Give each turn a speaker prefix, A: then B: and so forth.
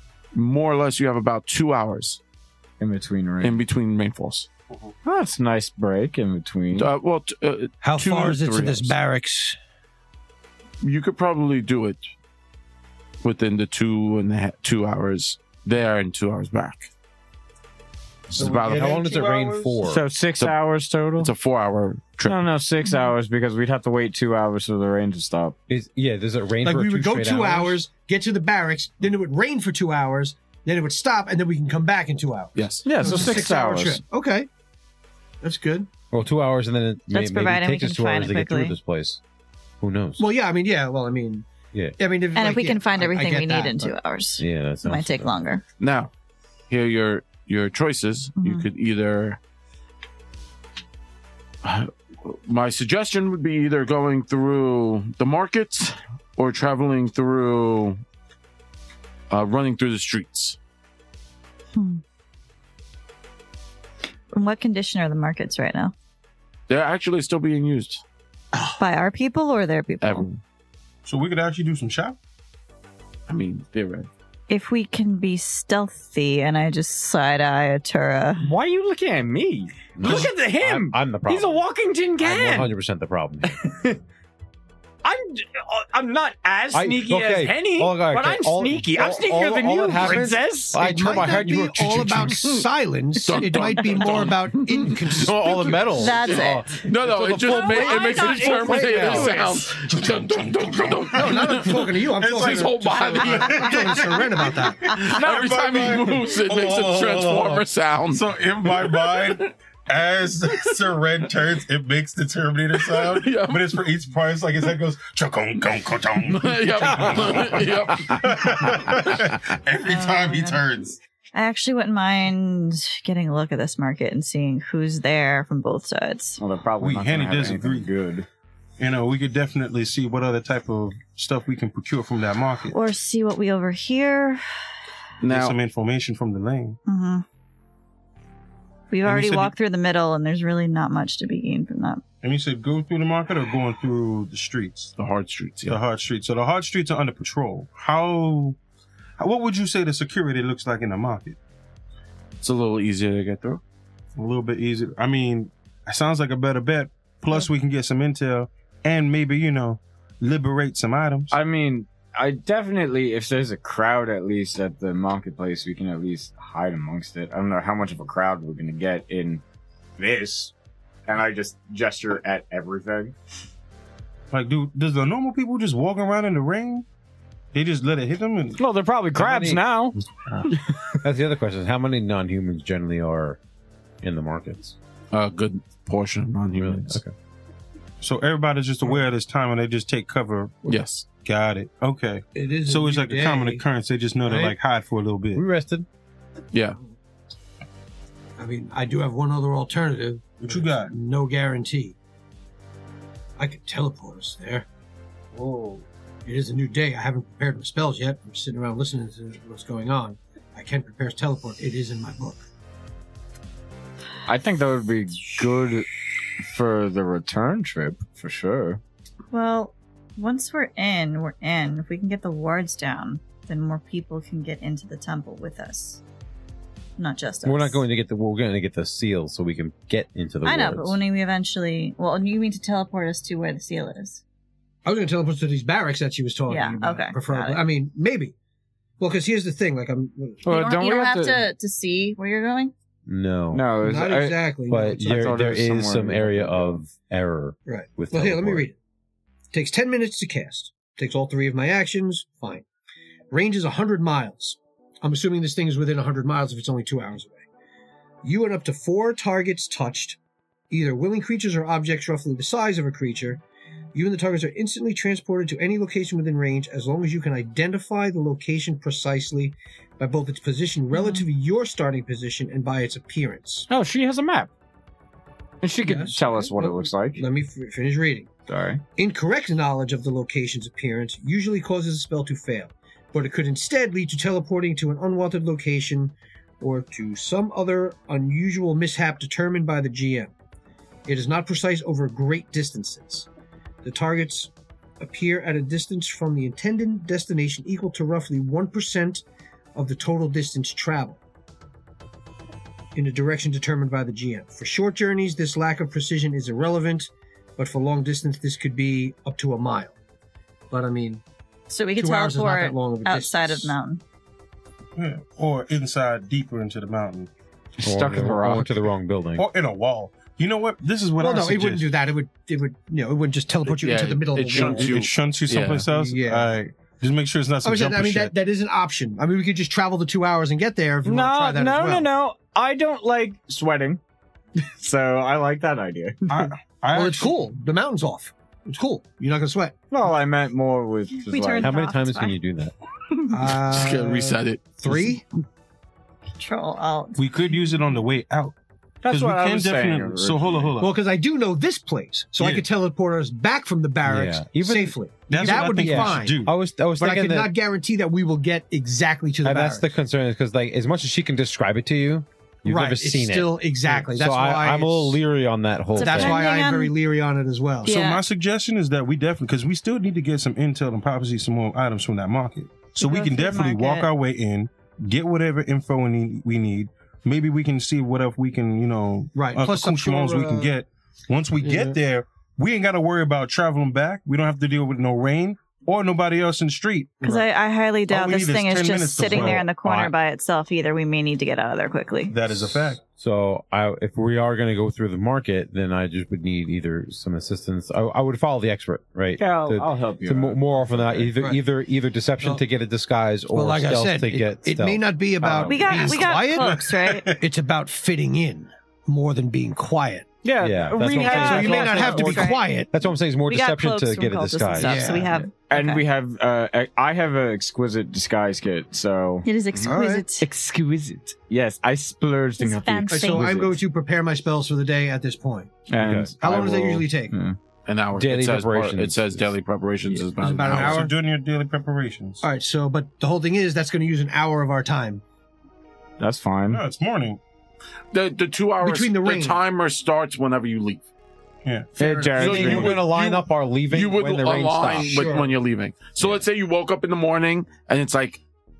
A: more or less, you have about two hours
B: In between rain.
A: in between rainfalls.
B: Oh, that's a nice break in between.
A: Uh, well, t- uh,
C: How
A: Two
C: far
A: or
C: is it to
A: three
C: this
A: hours.
C: barracks?
A: you could probably do it within the two and a half, two hours there and two hours back. It's
D: So we
A: about
D: did
E: How
A: a,
D: it?
E: long does it
D: Two
E: rain
D: hours?
E: for?
B: so six
A: So-
B: hours total?
A: it's a four hour trip.
B: no, no, 6 hours because we'd have to wait two hours for the rain to stop.
E: Is- yeah, does it rain
C: Like
E: for
C: we would
E: two
C: go
E: straight
C: two hours? get to the barracks, then it would rain for two hours, then it would stop, and then we can come back in two hours.
A: Yes.
B: Yeah,
C: It's
B: so
C: a
B: six,
C: six-hour
B: hours.
C: trip. Okay. That's good.
E: Well, two hours, and then it may,
F: That's
E: maybe
F: provided
E: it
F: we
E: takes
F: can
E: us two
F: find
E: hours
F: it
E: to get through
F: quickly.
E: this place. Who knows?
C: Well, yeah, I mean, yeah, well, I mean,
E: Yeah.
C: I mean, if,
F: And
C: like,
F: if we can
C: yeah,
F: find
C: I- I
F: everything
C: get
F: we need
C: that,
F: in
C: but-
F: two hours,
E: yeah, that
F: it
E: sounds
F: might take longer.
A: Now, here are your your choices. You
F: Mhm.
A: could either. My suggestion would be either going through the markets or traveling through, uh, running through the streets.
F: In what condition are the markets right now?
A: They're actually still being used.
F: By our people or their people?
A: Everyone.
D: So we could actually do some shopping.
A: I mean, theoretically.
F: If we can be stealthy, and I just side eye Atura.
B: Why are you looking at me? Look at the- him!
E: I'm, I'm the problem.
B: He's a walking tin
E: I'm
B: can.
E: 100 percent the problem.
B: I'm uh, I'm not as
E: I-
B: sneaky
E: okay,
B: as Henny,
E: all right,
B: but
E: okay,
B: I'm
E: all-
B: sneaky. I'm
E: all-
B: sneakier
E: all-
B: than
E: all
B: you,
E: that happens-
B: prioress
E: I
C: It
E: turn my
C: might
E: head.
C: not
E: You
C: be all about silence.
A: Dun,
C: It
A: dun,
C: might be
A: dun,
C: more
A: dun.
C: about inconspicuous.
E: all the metal.
F: That's it.
A: No, no,
E: It's
A: it
E: on the
A: just ma-
E: floor.
B: Why
A: it makes
B: not?
A: a
B: It's
A: terminative
B: ridiculous.
A: sound. Dun, dun, dun, dun, dun.
C: No, not I'm talking to you. I'm
A: It's
C: talking
A: his
C: to
A: whole body.
C: I'm talking to Seren about that.
A: Every time he moves, it makes a transformer sound.
D: So in my mind, as Seren turns, it makes the Terminator sound.
A: Yeah.
D: But it's for each part. It's like his head goes chokong kong kong.
A: yep. yep.
D: Every time he turns.
F: I actually wouldn't mind getting a look at this market and seeing who's there from both sides.
B: Well, they're probably
D: We-
B: not gonna
D: Henny
B: have
D: disagree.
B: anything good.
D: You know, we could definitely see what other type of stuff we can procure from that market.
F: Or see what we overhear.
D: Get
A: Now,
D: some information from the lane.
F: hmm We've
D: And you
F: already
D: said
F: walked through the middle, and there's really not much to be gained from that.
D: And you said go through the market or going through the streets?
A: the hard streets.
D: The
A: Yeah.
D: hard streets. So the hard streets are under patrol. How, how- what would you say the security looks like in the market?
A: It's a little easier to get through.
D: a little bit easier. I mean, it sounds like a better bet. Plus, we can get some intel and maybe you know liberate some items.
B: I mean, I definitely, if there's a crowd at least at the marketplace, we can at least hide amongst it. I don't know how much of a crowd we're gonna get in this. And I just gesture at everything.
D: like, dude, does the normal people just walk around in the rain? They just let it hit them and
B: Well, they're probably crabs
E: many-
B: now.
E: That's the other question: is how many non-humans generally are in the markets?
A: A good portion of non-humans.
E: Okay.
D: so everybody's just aware of this time and they just take cover.
A: Yes.
D: Got it. Okay.
C: It is.
D: So it's like
C: new
D: a common
C: day.
D: occurrence. They just know to
C: right?
D: like hide for a little bit.
E: We rested.
C: I mean, I do have one other alternative.
D: What you got?
C: No guarantee. I could teleport us there.
D: Whoa.
C: It is a new day. I haven't prepared my spells yet. I'm sitting around listening to what's going on. I can prepare teleport. It is in my book.
B: I think that would be good for the return trip for sure.
F: Well, once we're in, we're in. If we can get the wards down, then more people can get into the temple with us. Not just us.
E: We're not going to get the. We're going to get the seal so we can get into the.
F: I know,
E: wards.
F: but when we eventually, well, you mean to teleport us to where the seal is?
C: I was going to teleport to these barracks that she was talking
F: Yeah,
C: about.
F: okay.
C: Preferably.
F: Got it.
C: I mean, maybe. Well, because here's the thing. Like, I'm
F: you don't, you don't have, to... to see where you're going.
E: no,
B: No, it was-
C: not
B: I-
C: exactly. no,
E: but
C: it's
B: I
E: there,
B: thought
E: there
B: it was
E: is some
B: somewhere-
E: area of error
C: Right.
E: with.
C: Well, here, let me
E: teleport.
C: read it. Takes 10 minutes to cast. Takes all three of my actions. Fine. Range is 100 miles. I'm assuming this thing is within 100 miles if it's only two hours away. You and up to four targets touched, either willing creatures or objects roughly the size of a creature. You and the targets are instantly transported to any location within range as long as you can identify the location precisely by both its position relative to your starting position and by its appearance.
B: Oh, she has a map. And she could
C: Yes.
B: tell us what it looks like.
C: Let me f- finish reading.
B: Sorry.
C: Incorrect knowledge of the location's appearance usually causes a spell to fail, but it could instead lead to teleporting to an unwanted location or to some other unusual mishap determined by the GM. It is not precise over great distances. The targets appear at a distance from the intended destination equal to roughly 1% of the total distance traveled in a direction determined by the GM. For short journeys, this lack of precision is irrelevant but for long distance, this could be up to a mile. But I mean,
F: So we could
C: two hours is not that
F: teleport
C: long of a
F: outside
C: distance.
F: of mountain.
D: Yeah. Or inside, deeper into the mountain,
B: Stuck in the
E: Or
B: rock.
E: to the wrong building.
D: or in a wall. You know what? This is what
C: Well,
D: I
C: no,
D: suggest.
C: it wouldn't do that. It would, it would, you know, it wouldn't just teleport you
A: Yeah,
C: into the middle
A: it
C: of the wall.
A: shunts
D: It,
A: you-
D: it shunts you someplace else.
C: Yeah.
D: Alright. Just make sure it's not
C: I,
D: some
C: was saying,
D: jumper
C: I mean,
D: shit.
C: that, that is an option. I mean, we could just travel the two hours and get there if you want to
B: No,
C: try
B: no,
C: that as well.
B: no, no. I don't like sweating. so I like that idea.
D: I
C: Well, it's cool. The mountain's off. It's cool. You're not gonna sweat.
B: Well, I meant more with just
F: We
B: like-
F: turned-
E: How many
F: Off,
E: times
F: it's
E: can
F: fine.
E: you do that?
C: Uh,
A: Just gotta reset it.
C: Three.
F: Control alt.
D: We could use it on the way out.
B: That's
D: Because we
B: what I
D: can
B: was saying
D: definitely. So hold on, hold on.
C: Well, because I do know this place, so I
D: Yeah.
C: could teleport us back from the barracks
E: Yeah. Even-
C: safely.
D: That's
C: that
D: what I
C: would
D: think
C: be
D: we should
C: fine.
D: do.
E: I was, I was
C: But I
E: thinking
C: could
E: that.
C: not guarantee that we will get exactly to the
E: and
C: barracks.
E: that's the concern is because, like, as much as she can describe it to you, you've
C: right.
E: never
C: it's
E: seen it.
C: Still exactly. That's
E: so
C: why
E: I, I'm a
C: it's-
E: little leery on that whole.
F: It's a
E: thing.
C: That's why I
F: Depending
C: am
F: on-
C: very leery on it as well.
F: Yeah.
D: So my suggestion is that we definitely, because we still need to get some intel and possibly some more items from that market. So
F: To
D: we
F: go
D: can
F: through the
D: definitely walk
F: market.
D: our way in, get whatever info we need. We need. Maybe we can see what else we can, you know,
C: Right.
D: uh,
C: Plus, I'm
D: accoutrements
C: sure,
D: we can
C: uh,
D: get. Once we
C: yeah.
D: get there, we ain't got to worry about traveling back. We don't have to deal with no rain or nobody else in the street.
F: Because I, I highly doubt
D: we
F: this
D: need is
F: thing
D: 10
F: is
D: minutes
F: just
D: to
F: sitting
D: float.
F: there in the corner
D: Alright.
F: by itself either. We may need to get out of there quickly.
D: That is a fact.
E: So, I, if we are going to go through the market, then I just would need either some assistance. I, I would follow the expert, right?
B: Yeah, I'll,
E: To-
B: I'll help you.
E: So
B: out.
E: mo- more often than not, either
C: Right.
E: either either deception
C: Well-
E: to get a disguise or
C: well, like I
E: stealth
C: said,
E: to
C: it,
E: get
C: it
E: stealth.
C: may not be about
F: We got
C: being
F: we got
C: quiet.
F: close, right?
C: It's about fitting in more than being quiet.
B: yeah,
E: Yeah, that's
B: we
E: what I'm
B: have-
F: saying.
C: so you may not have to be
F: Okay.
C: quiet.
E: That's what I'm saying. Is more
F: we got
E: deception
F: cloaks
E: to
F: from
E: get a
F: cultists and
E: disguise.
F: stuff, so we
C: Yeah.
F: have.
B: and
F: okay.
B: we have. Uh, ex- I have an exquisite disguise kit. So
F: It is exquisite.
B: exquisite. Yes, I splurged and
F: It's
B: got the
F: fancy.
B: exquisite.
C: So I'm going to prepare my spells for the day at this point.
B: And
E: Okay.
C: How
B: I
C: long does that
B: will-
C: usually
E: Hmm.
C: take?
B: Mm.
A: An hour.
E: Daily
A: it says, part-
E: preparations.
A: It says daily preparations is about,
C: It's about
A: an
C: an
A: hour.
C: hour.
D: So doing your daily preparations.
C: All right. So, but the whole thing is that's going to use an hour of our time.
B: That's fine.
D: No, it's morning.
A: The the two hours
C: Between the rain.
A: timer starts whenever you leave.
B: Yeah,
A: So
B: Jared's
A: you
B: been-
E: You're going to line
A: you-
E: up our leaving
A: you would
E: when the rain
A: align
E: stops.
A: with
C: Sure.
A: when you're leaving. So let's say you woke up in the morning and it's like